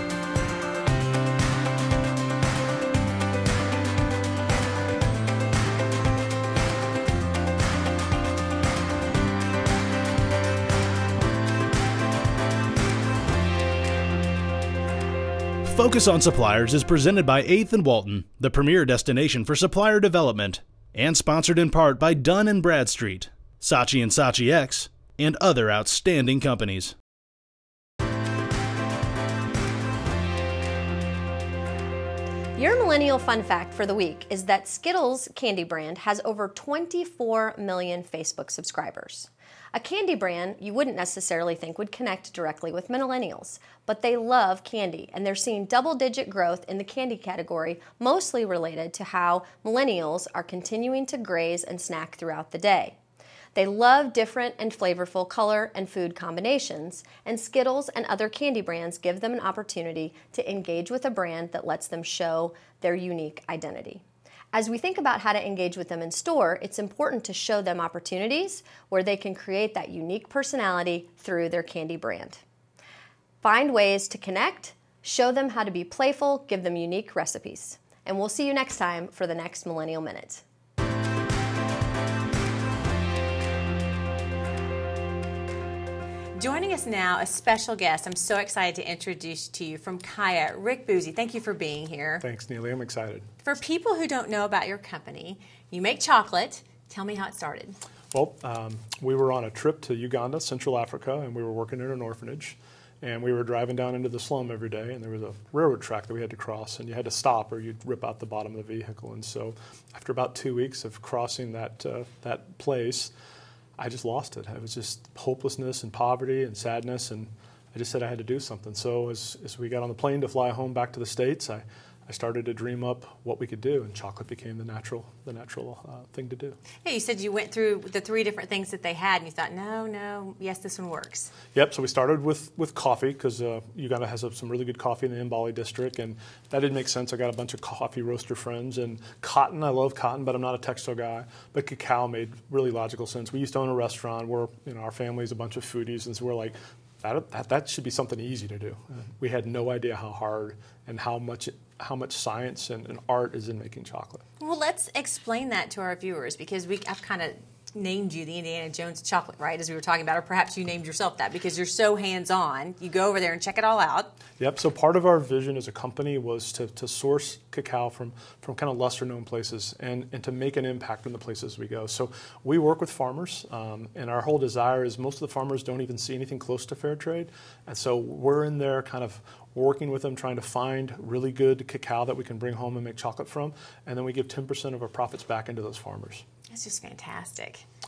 Focus on Suppliers is presented by 8th and Walton, the premier destination for supplier development, and sponsored in part by Dunn and Bradstreet, Saatchi and Saatchi X, and other outstanding companies. Your millennial fun fact for the week is that Skittles candy brand has over 24 million Facebook subscribers. A candy brand you wouldn't necessarily think would connect directly with millennials, but they love candy and they're seeing double digit growth in the candy category, mostly related to how millennials are continuing to graze and snack throughout the day. They love different and flavorful color and food combinations, and Skittles and other candy brands give them an opportunity to engage with a brand that lets them show their unique identity. As we think about how to engage with them in store, it's important to show them opportunities where they can create that unique personality through their candy brand. Find ways to connect, show them how to be playful, give them unique recipes. And we'll see you next time for the next Millennial Minute. Joining us now, a special guest I'm so excited to introduce to you from KYYA, Rick Boosey. Thank you for being here. Thanks, Neely. I'm excited. For people who don't know about your company, you make chocolate. Tell me how it started. Well, um, we were on a trip to Uganda, Central Africa, and we were working in an orphanage. And we were driving down into the slum every day, and there was a railroad track that we had to cross, and you had to stop or you'd rip out the bottom of the vehicle. And so, after about two weeks of crossing that, uh, that place, I just lost it. I was just hopelessness and poverty and sadness, and I just said I had to do something. So as, as we got on the plane to fly home back to the States, I, I started to dream up what we could do, and chocolate became the natural, the natural uh, thing to do. Yeah, you said you went through the three different things that they had, and you thought, no, no, yes, this one works. Yep. So we started with with coffee because uh, Uganda has some really good coffee in the Mbale district, and that didn't make sense. I got a bunch of coffee roaster friends, and cotton. I love cotton, but I'm not a textile guy. But cacao made really logical sense. We used to own a restaurant where you know our family's a bunch of foodies, and so we're like, that, that, that, should be something easy to do. We had no idea how hard and how much how much science and, and, art is in making chocolate. Well, let's explain that to our viewers because we I've kind of named you the Indiana Jones chocolate, right? As we were talking about, or perhaps you named yourself that because you're so hands-on. You go over there and check it all out. Yep. So part of our vision as a company was to, to source cacao from from kind of lesser-known places and and to make an impact in the places we go. So we work with farmers, um, and our whole desire is most of the farmers don't even see anything close to fair trade, and so we're in there kind of working with them, trying to find really good cacao that we can bring home and make chocolate from, and then we give 10% of our profits back into those farmers. That's just fantastic.